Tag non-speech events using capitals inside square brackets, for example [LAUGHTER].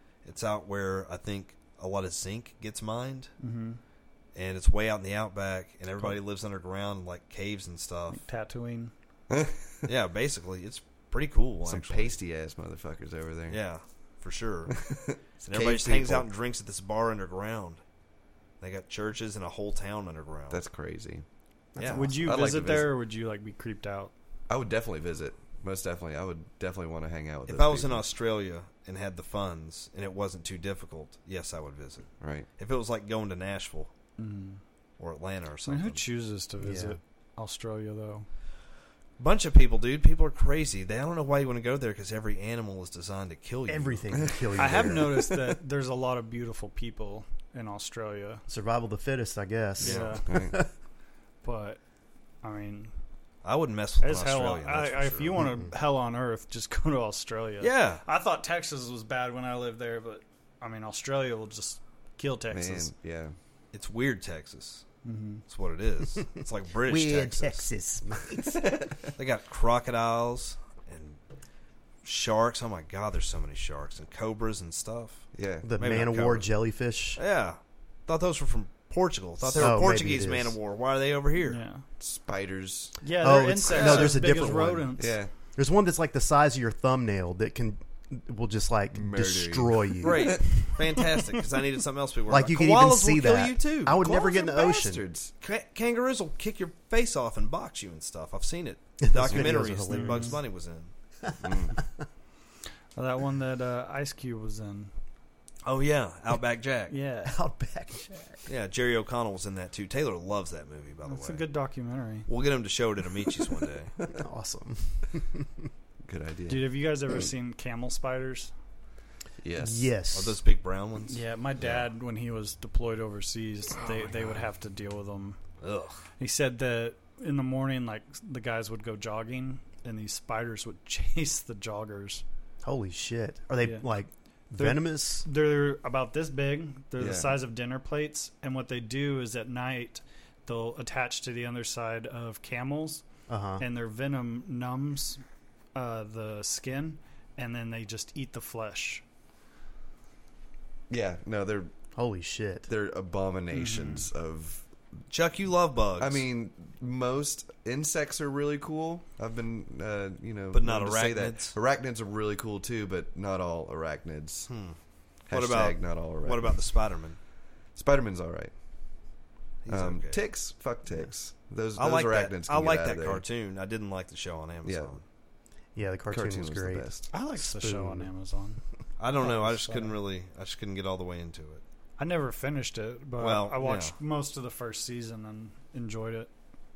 It's out where I think a lot of zinc gets mined, Mm-hmm. and it's way out in the outback, and everybody lives underground in, like caves [LAUGHS] and stuff. Like tattooing. yeah, basically, it's pretty cool. Some actually. pasty ass motherfuckers over there. Yeah, [LAUGHS] for sure. It's And everybody cave just hangs people. out and drinks at this bar underground. They got churches and a whole town underground. That's crazy. yeah. Would you I'd like visit to there, visit. or would you like be creeped out? I would definitely visit. Most definitely, I would definitely want to hang out with. if those I was in people. Australia and had the funds and it wasn't too difficult, yes, I would visit. right? If it was like going to Nashville Mm. or I Atlanta or mean, who something, chooses to Yeah. visit Australia though? bunch of people, dude, people are crazy. They I don't know why you want to go there because every animal is designed to kill you. Everything will kill you. I have there. noticed [LAUGHS] that there's a lot of beautiful people in Australia. survival of the fittest, I guess. Yeah. uh, [LAUGHS] Right. But I mean, I wouldn't mess with as an hell. Australian. I, that's for I, if sure. you want Mhm. to hell on earth, just [LAUGHS] go to Australia. yeah, I thought Texas was bad when I lived there, but I mean, Australia will just kill Texas. Man, yeah. it's weird Texas. Mm-hmm. That's what [LAUGHS] it is. It's like British Texas. They got crocodiles and sharks. Oh my god, there's so many sharks and cobras and stuff. Yeah. the Maybe man not of war covered. jellyfish. Yeah. Thought those were from Portugal. Thought they were Oh, maybe it Portuguese is. man of war. Why are they over here? Yeah. [LAUGHS] Spiders. Yeah. Oh, They're it's- insects. no, They're there's a big as different one. rodents. Yeah. There's one that's like the size of your thumbnail that can will just like Murder you. destroy you. Great. [LAUGHS] Fantastic. Because I needed something else to be worried Like about. you can Koalas even will see kill that. you too. I would never Koalas get in are the ocean. bastards. Ca- kangaroos will kick your face off and box you and stuff. I've seen it. [LAUGHS] Those videos are Documentaries that hilarious. [LAUGHS] Bugs Bunny was in. Mm. Oh, That one that uh, Ice Cube was in. Oh yeah, Outback Jack. yeah. Yeah. Outback Jack. Jerry O'Connell was in that too. Taylor loves that movie, by the That's a way. good documentary. We'll get him to show it at Amici's one [LAUGHS] day. Awesome. Good idea. Dude, have you guys ever seen camel spiders? yes. Yes. Are those big brown ones? Yeah, my dad, when he was deployed overseas, they, they would have to deal with them. Ugh. He said that in the morning, like the guys would go jogging, and these spiders would [LAUGHS] chase the joggers. Holy shit. Are they Yeah. like They're- venomous? They're about this big. They're Yeah. the size of dinner plates, and what they do is at night they'll attach to the underside of camels, Uh huh. and their venom numbs uh, the skin, and then they just eat the flesh. Yeah. No, they're Holy shit. they're abominations Mm. of. Chuck, you love bugs. I mean, most insects are really cool. I've been, uh, you know, But not known to say that. arachnids? Arachnids are really cool too, but not all arachnids. Hmm. Hashtag What about- not all arachnids? what about the Spiderman? Spider-Man's all right. He's Um, okay. Ticks, fuck ticks. Those, I those like arachnids. that. can I get like out of that there. cartoon. I didn't like the show on Amazon. Yeah, the cartoon, Cartoon was was the great. best. I like the show on Spoon. Amazon. I don't That know. I was just couldn't fun. really. I just couldn't get all the way into it. I never finished it, but Well, I watched yeah. most of the first season and enjoyed it.